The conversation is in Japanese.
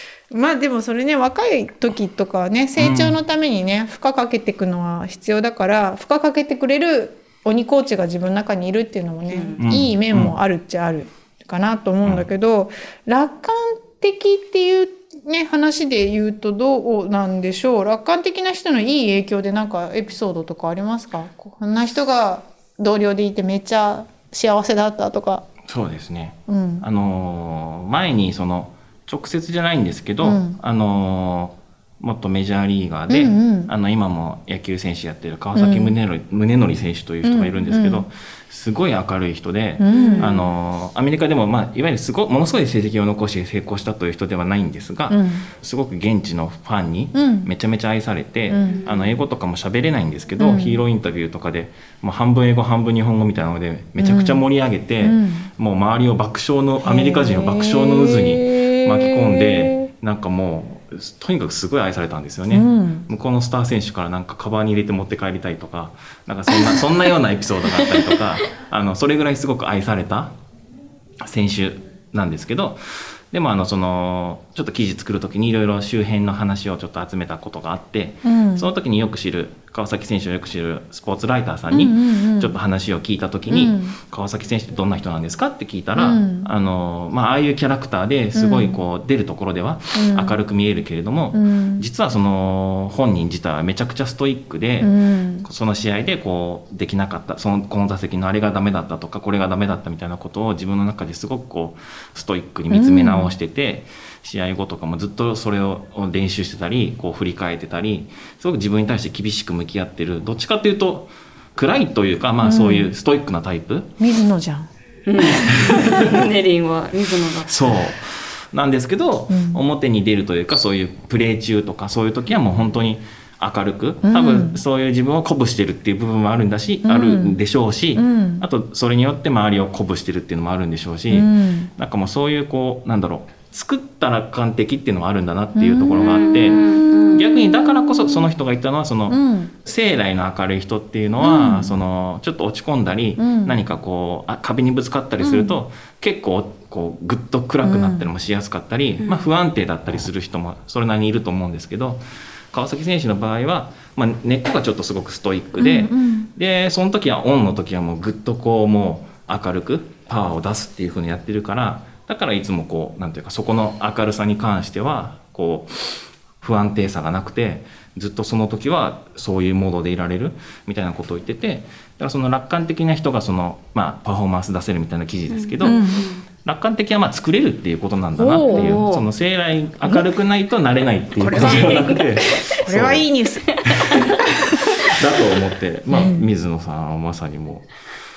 まあでもそれね若い時とかね成長のためにね、負荷かけていくのは必要だから負荷かけてくれる鬼コーチが自分の中にいるっていうのもね、うん、いい面もあるっちゃあるかなと思うんだけど、うん、楽観的っていうね話で言うとどうなんでしょう？楽観的な人のいい影響でなんかエピソードとかありますか？こんな人が同僚でいてめっちゃ幸せだったとか。そうですね、うん、あの前にその直接じゃないんですけど、うん、あのもっとメジャーリーガーで、うんうん、あの今も野球選手やってる川崎宗則,、うん、選手という人がいるんですけど、うんうん、すごい明るい人で、うん、あのアメリカでも、まあ、いわゆるすごものすごい成績を残し成功したという人ではないんですが、うん、すごく現地のファンにめちゃめちゃ愛されて、あの英語とかも喋れないんですけど、ヒーローインタビューとかでもう半分英語半分日本語みたいなのでめちゃくちゃ盛り上げて、もう周りを爆笑のアメリカ人を爆笑の渦に巻き込んでなんかもう。とにかくすごい愛されたんですよね、うん、向こうのスター選手からなんかカバンに入れて持って帰りたいとかなんかそんな そんなようなエピソードがあったりとか あのそれぐらいすごく愛された選手なんですけどでもあのそのちょっと記事作る時にいろいろ周辺の話をちょっと集めたことがあって、うん、その時によく知る川崎選手をよく知るスポーツライターさんにちょっと話を聞いた時に、川崎選手ってどんな人なんですかって聞いたら、うん、あのまあ、ああいうキャラクターですごいこう出るところでは明るく見えるけれども、うん、実はその本人自体はめちゃくちゃストイックで、うん、その試合でこうできなかったそのこの打席のあれがダメだったとかこれがダメだったみたいなことを自分の中ですごくこうストイックに見つめ直してて。試合後とかもずっとそれを練習してたりこう振り返ってたりすごく自分に対して厳しく向き合ってる。どっちかっていうと暗いというか、まあ、そういうストイックなタイプ、うん、水野じゃん、ネリンは水野だ。そう。なんですけど、うん、表に出るというかそういうプレー中とかそういう時はもう本当に明るく多分そういう自分を鼓舞してるっていう部分もあるんだし、うん、あるんでしょうし、うん、あとそれによって周りを鼓舞してるっていうのもあるんでしょうし、うん、なんかもうそういうこうなんだろう作ったら完璧っていうのもあるんだなっていうところがあって逆にだからこそその人が言ったのはその、生来の明るい人っていうのは、そのちょっと落ち込んだり、何かこうあ壁にぶつかったりすると、結構こうぐっと暗くなったりもしやすかったり、まあ、不安定だったりする人もそれなりにいると思うんですけど川崎選手の場合は、まあ、根っこがちょっとすごくストイックで、でその時はオンの時はもうぐっとこうもう明るくパワーを出すっていうふうにやってるから。だからいつもこうなんていうかそこの明るさに関してはこう不安定さがなくてずっとその時はそういうモードでいられるみたいなことを言っててだからその楽観的な人がその、まあ、パフォーマンス出せるみたいな記事ですけど、うんうん、楽観的はまあ作れるっていうことなんだなっていうその生来明るくないとなれないっていうことじゃなくて これはいいニュース。だと思って、まあ、水野さんはまさにも